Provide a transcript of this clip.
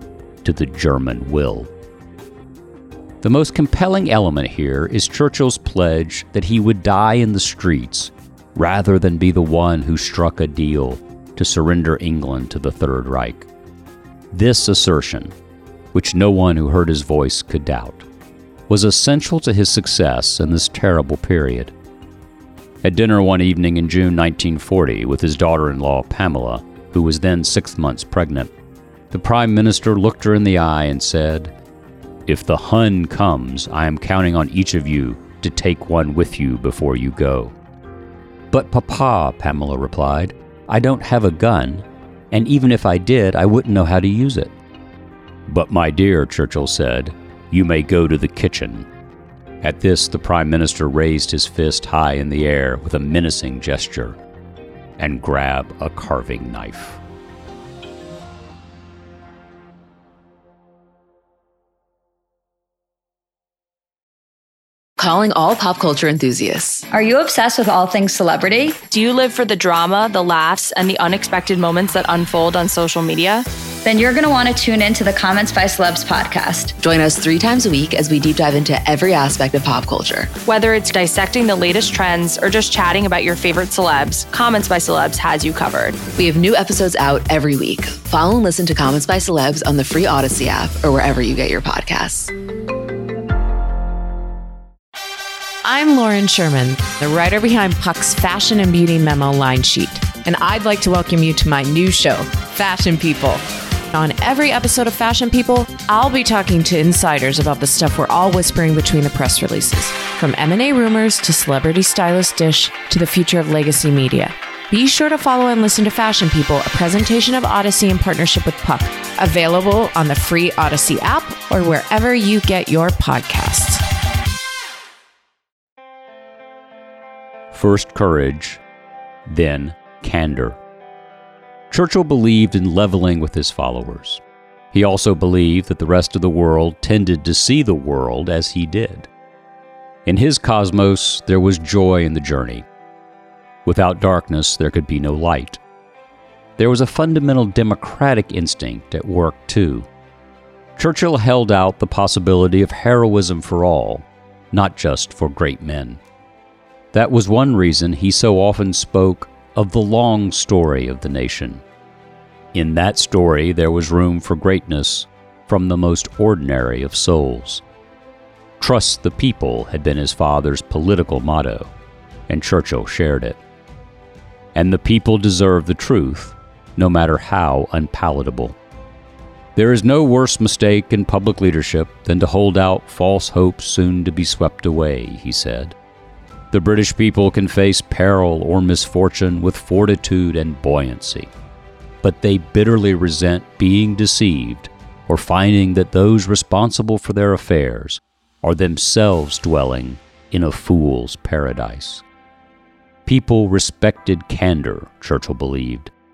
to the German will. The most compelling element here is Churchill's pledge that he would die in the streets rather than be the one who struck a deal to surrender England to the Third Reich. This assertion, which no one who heard his voice could doubt, was essential to his success in this terrible period. At dinner one evening in June 1940 with his daughter in law, Pamela, who was then six months pregnant, the Prime Minister looked her in the eye and said, if the Hun comes, I am counting on each of you to take one with you before you go. But, Papa, Pamela replied, I don't have a gun, and even if I did, I wouldn't know how to use it. But, my dear, Churchill said, you may go to the kitchen. At this, the Prime Minister raised his fist high in the air with a menacing gesture and grabbed a carving knife. Calling all pop culture enthusiasts. Are you obsessed with all things celebrity? Do you live for the drama, the laughs, and the unexpected moments that unfold on social media? Then you're going to want to tune in to the Comments by Celebs podcast. Join us three times a week as we deep dive into every aspect of pop culture. Whether it's dissecting the latest trends or just chatting about your favorite celebs, Comments by Celebs has you covered. We have new episodes out every week. Follow and listen to Comments by Celebs on the free Odyssey app or wherever you get your podcasts. I'm Lauren Sherman, the writer behind Puck's Fashion and Beauty Memo line sheet, and I'd like to welcome you to my new show, Fashion People. On every episode of Fashion People, I'll be talking to insiders about the stuff we're all whispering between the press releases, from M&A rumors to celebrity stylist dish to the future of legacy media. Be sure to follow and listen to Fashion People, a presentation of Odyssey in partnership with Puck, available on the free Odyssey app or wherever you get your podcasts. First courage, then candor. Churchill believed in leveling with his followers. He also believed that the rest of the world tended to see the world as he did. In his cosmos, there was joy in the journey. Without darkness, there could be no light. There was a fundamental democratic instinct at work, too. Churchill held out the possibility of heroism for all, not just for great men. That was one reason he so often spoke of the long story of the nation. In that story, there was room for greatness from the most ordinary of souls. Trust the people had been his father's political motto, and Churchill shared it. And the people deserve the truth, no matter how unpalatable. There is no worse mistake in public leadership than to hold out false hopes soon to be swept away, he said. The British people can face peril or misfortune with fortitude and buoyancy, but they bitterly resent being deceived or finding that those responsible for their affairs are themselves dwelling in a fool's paradise. People respected candor, Churchill believed,